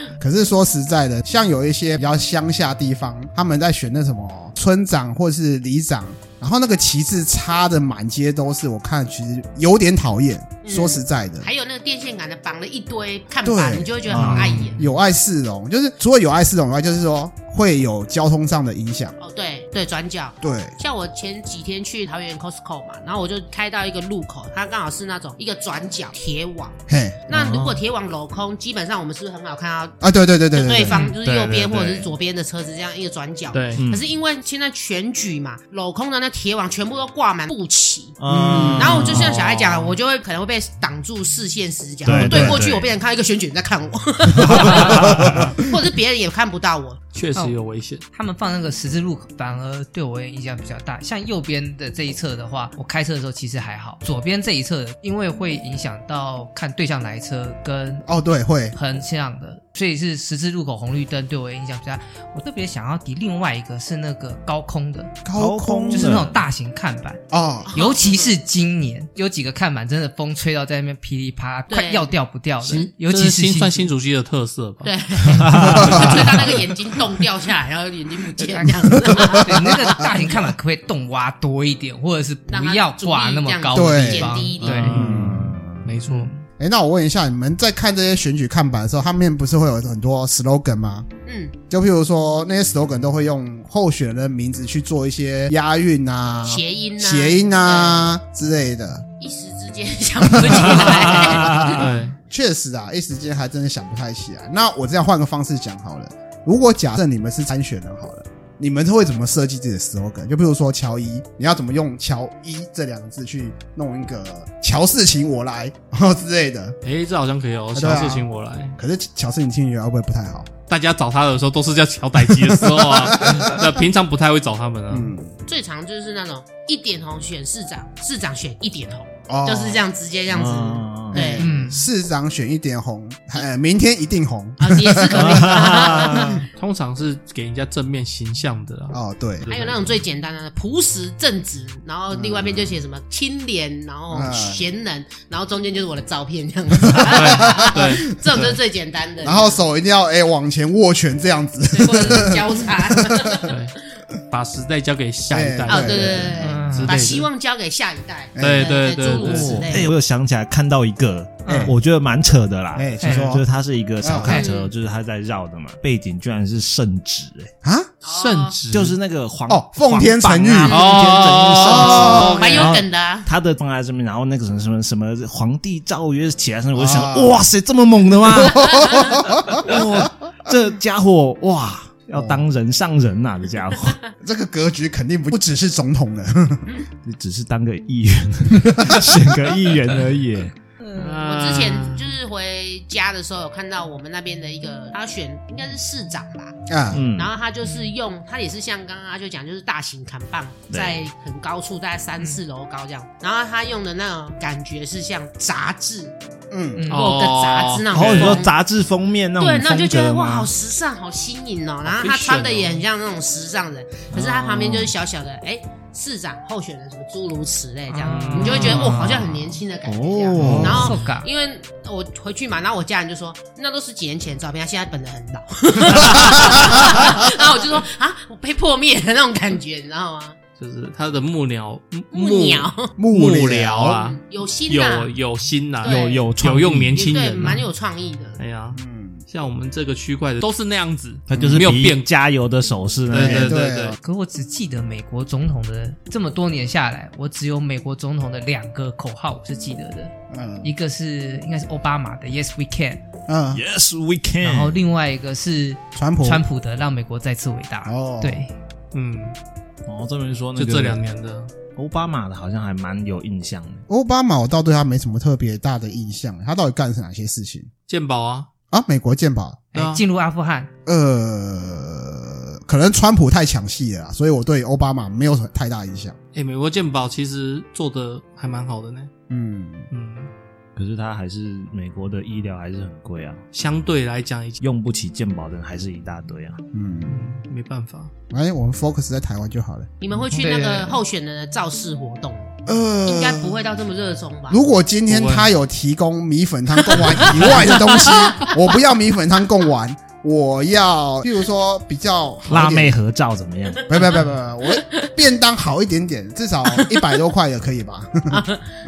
可是说实在的，像有一些比较乡下地方，他们在选那什么村长或是里长，然后那个旗帜插的满街都是，我看其实有点讨厌。嗯说实在的，还有那个电线杆的绑了一堆看法，对你就会觉得啊很碍眼。有碍市容，就是除了有碍市容以外，就是说会有交通上的影响。哦，对对，转角。对，像我前几天去桃园 Costco 嘛，然后我就开到一个路口，它刚好是那种一个转角铁网。嘿，那如果铁网镂空，基本上我们是不是很好看到啊，对对对对就对对对，方就是右边对对对或者是左边的车子这样一个转角？。对，嗯可是因为现在选举嘛，镂空的那铁网全部都挂满布旗。嗯然后就像小孩讲的，我就会可能会被挡住视线死角，对我对对过去对我变成看到一个选举人在看我，或者是别人也看不到我。确实有危险。他们放那个十字路口反而对我印象比较大。像右边的这一侧的话，我开车的时候其实还好，左边这一侧因为会影响到看对向来车跟哦，对，会，横向的，所以是十字路口红绿灯对我印象比较大。我特别想要提另外一个是那个高空的，高高空空就是那种大型看板。哦，尤其是今年有几个看板，真的风吹到在那边噼里啪啦，对快要掉不掉的新。尤这其是新竹算新主机的特色吧， 对，所以他那个眼睛洞掉下来，然后眼睛不见 这样子。对，那个大型看板可不可以洞挖多一点，或者是不要挂那么高的地方？让它注意这对样子，嗯，没错，哎，那我问一下，你们在看这些选举看板的时候，他们不是会有很多 slogan 吗？ 嗯，就譬如说，那些 slogan 都会用候选人的名字去做一些押韵啊、谐音啊，谐音啊之类的。对，一时之间想不起来。 对，确实啊，一时间还真的想不太起来。那我这样换个方式讲好了，如果假设你们是参选人好了，你们会怎么设计自己的 slogan？就比如说乔伊，你要怎么用“乔伊”这两个字去弄一个“乔事情我来”然后之类的？哎，这好像可以哦，对小啊事情我来。可是乔事情听起来会不会不太好？大家找他的时候都是叫小歹吉的时候 啊，那平常不太会找他们啊。嗯，最常就是那种一点红选市长，市长选一点红，哦哎就是这。样直接这样子。嗯对，嗯，市长选一点红，呃，明天一定红。啊，也是可以。通常是给人家正面形象的啊。哦，对，还有那种最简单的朴实正直，然后另外一边就写什么嗯清廉，然后贤能，然后中间就是我的照片这样子。对， 这种就是最简单的。然后手一定要哎、往前握拳这样子。对或者是交叉，对，把时代交给下一代嗯哎哦，对对对之对，类把的。希望交给下一代。嗯对对诸如对此哎、类。我有想起来看到一个，嗯我觉得蛮扯的啦。哎，请说就是它是一个小卡嗯车，就是它在绕的嘛，背景居然是圣旨、哎，啊，哦圣旨就是那个黄哦奉天承运黄榜啊奉天承运圣旨，哦蛮有然后梗的啊。他的放在这边，然后那个什么什么什么皇帝诏曰起来的时候，我就想，啊哇塞，这么猛的吗？哇，这家伙哇，要当人上人呐、这家伙，这个格局肯定不不只是总统了。 你只是当个议员，选个议员而已。嗯我之前啊就是回家的时候，有看到我们那边的一个，他选应该是市长吧，啊，嗯然，后他就是用，他也是像刚刚阿就讲，就是大型扛棒，对在很高处，大概三四楼高这样。然后他用的那种感觉是像杂志，嗯，嗯某个杂志那然种后风。哦你说杂志封面那种对，那就风觉格得哇，好吗？时尚，好新颖哦。然好后他 fashion 穿的哦也很像那种时尚人，可是他旁边就是小小的，哎，市长候选人什么诸如此类这样，嗯你就会觉得哇，好像很年轻的感觉这样。哦然后受感因为我回去嘛，然后我家人就说那都是几年前的照片，他现在本人很老。 然后我就说啊，我被破灭的那种感觉，你知道吗？就是他的幕僚木鸟幕幕僚啊，有心呐有，有心呐，对有有创有意用年轻啊对，人，啊蛮。有创意的。哎呀，嗯，像我们这个区块的都是那样子，它就是没有比变。加油的手势那对种对对对啊可我只记得美国总统的这么多年下来，我只有美国总统的两个口号我是记得的，嗯一个是应该是奥巴马的 “Yes we can”，嗯， ，Yes we can。然后另外一个是川普，川普的“让美国再次伟大”。哦对，嗯，哦，这边说那就个这两年的，奥巴马的好像还蛮有印象的。奥巴马，我倒对他没什么特别大的印象，他到底干了哪些事情鉴宝啊，啊？美国健保，哎对啊进入阿富汗，呃，可能川普太抢戏了啦，所以我对奥巴马没有什么太大印象。哎，美国鉴宝其实做的还蛮好的呢。嗯，嗯，可是他还是美国的医疗还是很贵啊，相对来讲已经用不起健保的人还是一大堆啊。嗯，没 办法。哎，我们 focus 在台湾就好了。你们会去那对个候选人的造势活动吗？呃，应该不会到这么热衷吧？如果今天他有提供米粉汤贡丸以外的东西， 我不要米粉汤贡丸，我要，譬如说比较好辣一点，妹合照怎么 样？不不不不，不我便当好一点点，至少一百多块也可以吧？